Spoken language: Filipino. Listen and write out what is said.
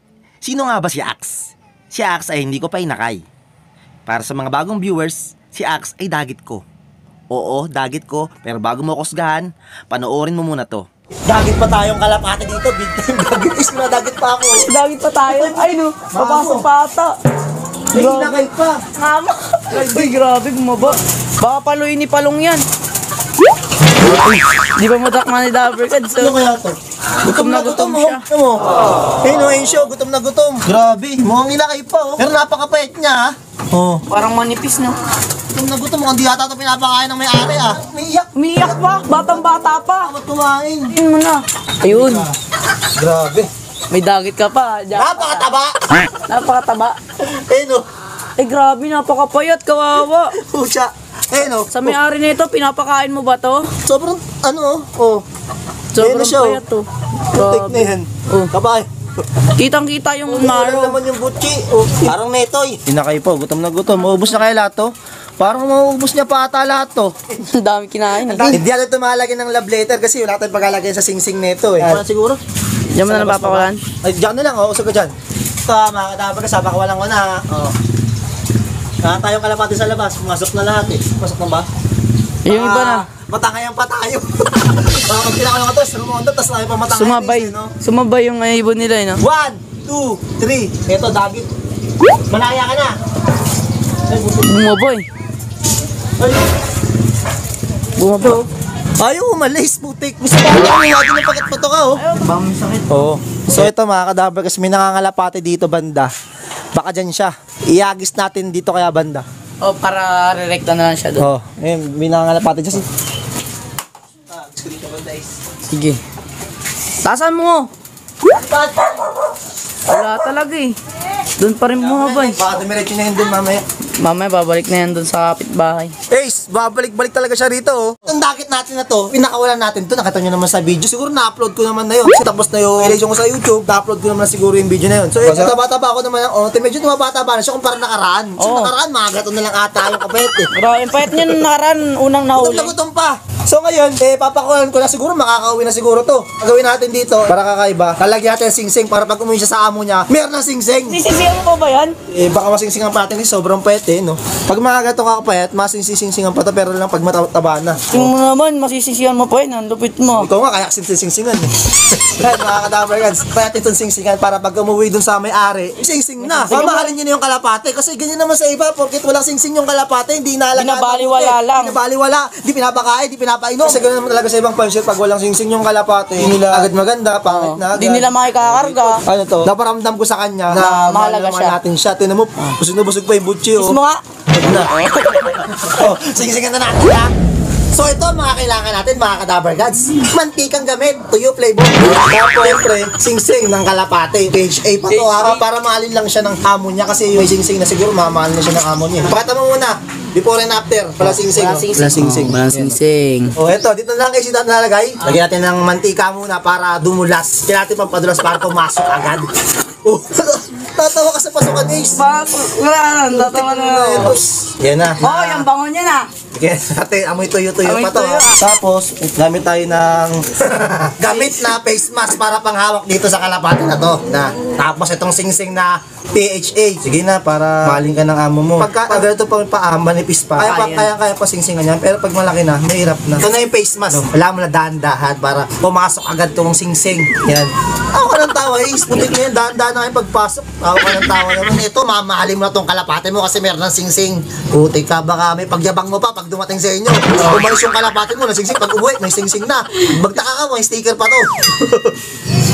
Sino nga ba si Axe? Si Axe ay hindi ko pa inakay. Para sa mga bagong viewers, si Axe ay dagit ko. Oo, dagit ko, pero bago mo kusgahan, panoorin mo muna to. Dagit pa tayong kalapate dito. Big time dagit. Is na dagit pa ako. Dagit pa tayo. Ay no, papasok pa ata. May pa. Mama. Ay, grabe, bumaba. Baka paluin ni Palong yan. Di ba matakma ni Dabercad? Ano So, kaya to? Gutom na gutom mo. Ano mo? Hey, no, Ensyo, gutom na gutom. Grabe, mukhang inakay pa oh. Pero napakapait niya ah. Oh. parang manipis no. Gutom na gutom, mukhang di yata ito pinapakain ng may-ari ah. May iyak. Umiiyak pa, batang bata pa. Ba't kumain? Tingin mo na. Ayun, Grabe. may dagit ka pa. Diyan. Napakataba. Napakataba. Hey, no. Ay grabe, napakapayat, kawawa. Pucha. Hey, no. Sa may-ari nito, pinapakain mo ba to? Sobrang, ano oh. Oh. Sobrang Ayun siya, oh. payat to. Take na yan. Oh. Kabay. Kitang-kita yung Maro. maro. naman yung butchi. Oh. Parang netoy. Inakay po, gutom na gutom. Maubos na kaya lahat to? Parang maubos niya pa ata lahat to. Ang dami kinain. eh. Hindi natin tumalagay ng love letter kasi wala tayong paglalagay sa sing-sing nito eh. Wala siguro. Diyan mo na napapakulan. Ay, dyan na lang, oh, usog ka dyan. Ito, mga kadapag ka, sabak walang ko na. Oh. Kaya tayo kalapati sa labas, pumasok na lahat eh. Pumasok na ba? Yung iba na. Ah, Matangayan pa tayo. Baka pag pinakalang ito, sumundo, tapos tayo pa matangayan. Sumabay. eh, no? Sumabay yung ibon nila, eh, no? One, two, three. Ito, David. Malaya ka na. Bumaboy. Ay, Bumaboy. Ayaw umalis, putik. Gusto ba ako yung natin yung pakit pato ka, oh. Bang sakit. Oo. So ito mga kadaver, kasi may nangangalapate dito banda. Baka dyan siya. Iagis natin dito kaya banda. O, para re-recta na lang siya doon. Oo. Oh, eh, may nangangalapate dyan. Sige. Tasan mo? Wala talaga eh. Doon pa rin bumabay. Baka dumiretso na yun dun mamaya. Mamaya babalik na yan doon sa kapitbahay. Ace, babalik-balik talaga siya rito, oh. Ang dakit natin na to, pinakawalan natin to, nakita nyo naman sa video. Siguro na-upload ko naman na yun. Kasi tapos na yung relation ko sa YouTube, na-upload ko naman na siguro yung video na yun. So, yung bata-bata ako naman ng onte, medyo tumabata-ba na siya kung parang nakaraan. So, Oo. nakaraan, mga gato na lang ata yung kapet, eh. Grabe, yung payat niya nung nakaraan, unang nahuli. na gutom pa. So ngayon, eh, papakulan ko na siguro, makakauwi na siguro to. Ang gawin natin dito, para kakaiba, lalagyan natin ng sing-sing para pag umuwi siya sa amo niya, meron ng sing-sing. Sisisiyan mo ba yan? Eh, baka masing-singan pa natin kasi sobrang payat eh, no? Pag mga gato kakapayat, masing-sing-singan pa to, pero lang pag mataba na. Tingnan mo naman, masisisiyan mo pa yun, ang lupit mo. Ikaw nga, kaya kasi sing-singan eh. Kaya mga kadaver guys, payat itong sing-singan para pag umuwi dun sa may-ari, sing-sing na. Mamahalin niyo na yung kalapate kasi ganyan naman sa iba, porkit walang sing-sing yung kalapate, hindi naalagaan. Binabaliwala lang. Binabaliwala, di pinapakain, di pinapainom. Kasi ganun talaga sa ibang pension, pag walang sing-sing yung kalapate, hindi nila agad maganda, pangit na agad. Hindi nila makikakarga. Ano to? Naparamdam ko sa kanya na, Na mahal mahalaga siya. natin siya. Tinan mo, busog na busog pa yung butchi, oh. Kiss mo nga. Na. oh, sige-sige na natin ha. So ito ang mga kailangan natin mga kadabar gods. Mantikang gamit, tuyo flavor. Tapos siyempre, sing-sing ng kalapate. Page A pa to ha. Para mahalin lang siya ng amo niya kasi may sing-sing na siguro mamahal na siya ng amo niya. Pakita mo muna, before and after. Wala sing-sing. Wala oh. sing-sing. Wala sing-sing. Sing-sing. Oh, eto, dito na lang kayo sila nalagay. Lagyan natin ng mantika muna para dumulas. Kaya natin pampadulas para pumasok agad. Oh, tatawa ka sa pasukan, Ace. Bakit? Wala na, tatawa na. Yan na. Oh, yung bango niya na. Sige, ate, amoy tuyo-tuyo Amoy pa to. tuyo. ha. Tapos, gamit tayo ng gamit na face mask para panghawak dito sa kalapati na to. Na. Tapos itong sing-sing na PHA. Sige na, para maling ka ng amo mo. Pagka pag ganito pa pa, manipis pa. Kaya pa, kaya, kaya pa sing-singan yan. Pero pag malaki na, mahirap na. Ito na yung face mask. Wala mo na dahan-dahan para pumasok agad tong sing-sing. Yan. Tawa ka ng tawa, Ace. Putik na yan. Dahan-dahan na yung pagpasok. Tawa ka ng tawa naman. Ito, mamahalin mo na tong kalapate mo kasi meron ng sing-sing. Putik ka, baka may pagyabang mo pa pag dumating sa inyo. Umalis yung kalapate mo na sing-sing. Pag uwi, may sing-sing na. Magtaka ka, may sticker pa to.